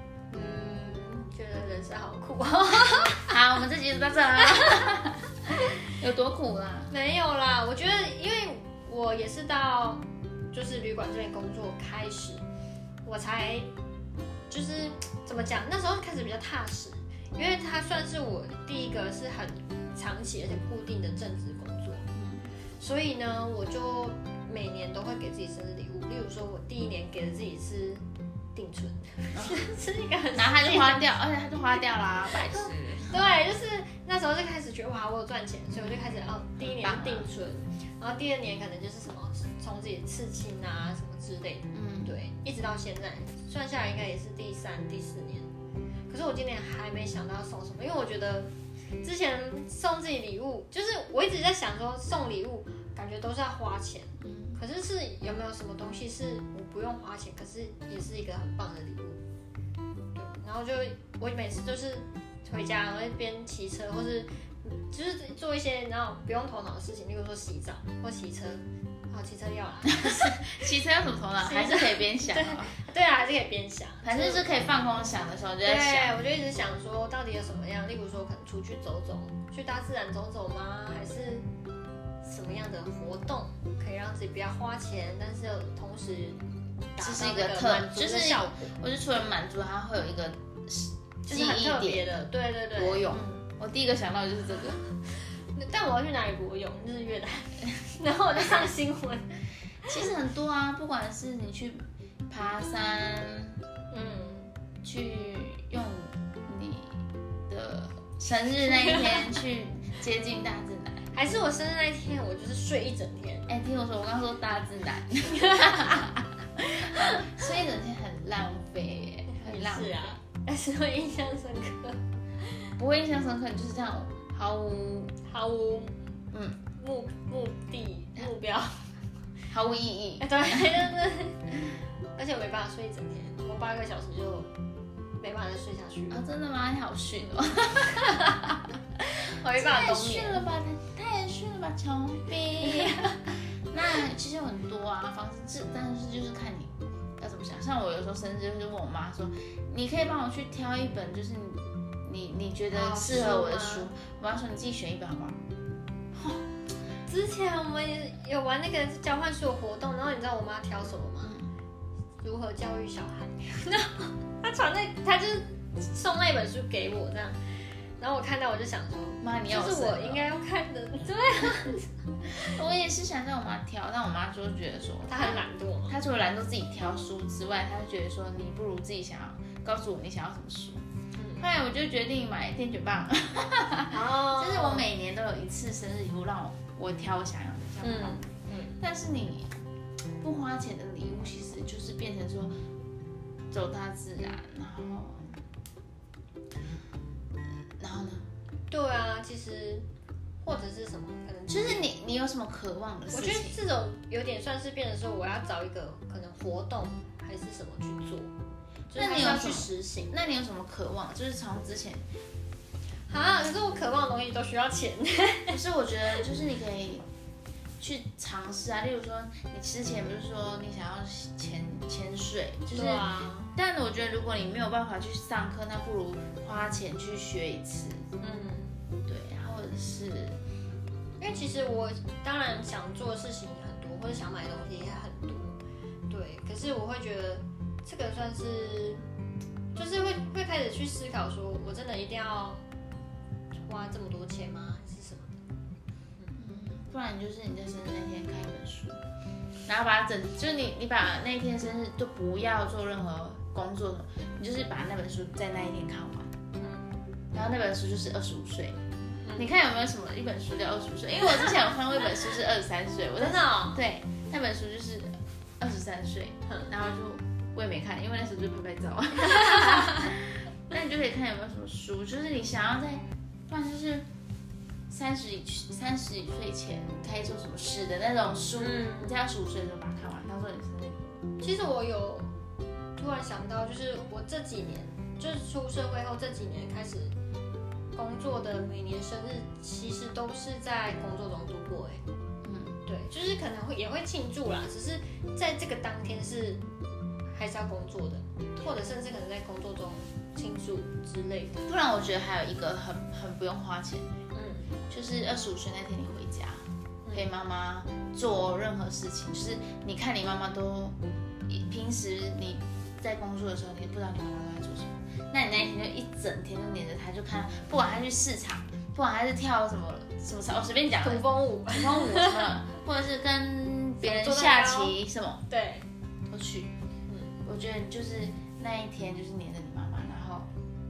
嗯，觉得人生好苦啊，好，我们这集就到这啦。 有多苦啊 啦？没有啦，我觉得因为我也是到就是旅馆这边工作开始，我才就是怎么讲，那时候开始比较踏实，因为它算是我第一个是很长期而且固定的正职工作，所以呢，我就每年都会给自己生日礼物，例如说我第一年给了自己是定存，是一个很然后他实就际的花掉，而且他就花掉 啦，白痴。对，就是那时候就开始觉得哇，我有赚钱，所以我就开始哦，第一年是定存，然后第二年可能就是什么从自己刺青啊什么之类的，嗯，对，一直到现在算下来应该也是第三、第四年。可是我今年还没想到要送什么，因为我觉得之前送自己礼物，就是我一直在想说送礼物感觉都是要花钱，嗯可是是有没有什么东西是我不用花钱，可是也是一个很棒的礼物？对，然后就我每次就是回家，然后一边骑车，或是就是做一些然后不用头脑的事情，例如说洗澡或骑车。好，骑车要啦，骑车有什么头脑？骑车还是可以边想啊，对啊，还是可以边想，反正就是可以放空想的时候就对在想。，我就一直想说，到底有什么样？例如说，可能出去走走，去大自然走走吗？还是什么样的活动可以让自己不要花钱，但是同时达这是到一个那特满足就的是效果，我就除了满足，它会有一个就是记很特忆别点。的。对对对，裸泳嗯我第一个想到的就是这个。但我要去哪里裸泳？就是越南， 然后我就上新 闻。其实很多啊，不管是你去爬山，嗯，去用你的生日那一天去接近大自然。还是我生日那一天，我就是睡一整天。哎、听我说，我刚刚说大自然， 所以整天很浪费耶，很浪是费。啊，但是我印象深刻，不会印象深刻，就是这样毫无毫无嗯目目的目标。毫无意义哎，。对，就是，而且我没办法睡一整天，我八个小时就没办法再睡下去 啊、了，真的吗？你好逊哦！我没太办法冬逊眠。了吧，太逊了吧，穷 逼。那其实有很多啊方式，这但是就是看你要怎么想。像我有时候甚至就是问我妈说，你可以帮我去挑一本，就是你你你觉得哦适合我的书书吗。我妈说你自己选一本好不好？之前我们也有玩那个交换书的活动，然后你知道我妈挑什么吗？如何教育小孩？ 然后她传那，她就是送那本书给我这样，然后我看到我就想说，妈，你要这是生我了应该要看 的，对，我也是想叫我妈挑，但我妈就觉得说她很懒惰嘛，她除了懒惰自己挑书之外，她就觉得说你不如自己想要告诉我你想要什么书。嗯后来我就决定买电卷棒，然后就是我每年都有一次生日礼物让我我挑我想要的，像我嗯嗯，但是你不花钱的礼物，其实就是变成说走大自然，然后，嗯然后呢，对啊，其实或者是什么，可能就是你你有什么渴望的事我情？觉得这种有点算是变成说，我要找一个可能活动还是什么去做，就是那还你是有要什去么实行那你有什么渴望？就是从之前，啊。可是我渴望的东西都需要钱，不是我觉得就是你可以去尝试啊，例如说你之前不是说你想要潜潜水，就是，啊，但我觉得如果你没有办法去上课，那不如花钱去学一次，嗯，对，然后或者是因为其实我当然想做的事情也很多，或者想买的东西也很多，对。可是我会觉得这个算是，就是会会开始去思考说，我真的一定要花这么多钱吗？还是什么的？不然你就是你在生日那天看一本书，然后把它整，就是你你把那一天生日就不要做任何工作，你就是把那本书在那一天看完。然后那本书就是二十五岁，你看有没有什么一本书叫二十五岁？因为我之前有看过一本书是二十三岁，我真在的、哦，对那本书就是二十三岁，嗯然后就我也没看，因为那时候就拍拍照。那你就可以看有没有什么书，就是你想要在，不然就是三十以三十以岁前可以做什么事的那种书，嗯你在二十五岁的时候把它看完，当做你生日。其实我有突然想到，就是我这几年，就是出社会后这几年开始工作的每年生日其实都是在工作中度过、欸，哎，嗯，对，就是可能会也会庆祝啦，只是在这个当天是还是要工作的，或者甚至可能在工作中庆祝之类的，不然我觉得还有一个很很不用花钱，嗯，就是二十五岁那天你回家，陪妈妈做任何事情，就是你看你妈妈都，平时你在工作的时候，你不知道你妈妈在做什么，那你那一天就一整天就黏着她，就看，不管她去市场，不管她是跳什么什么操，我随便 讲，土风舞，然后舞什么，或者是跟别人下棋什么， 对，都去。嗯我觉得就是那一天就是黏着你妈妈，然后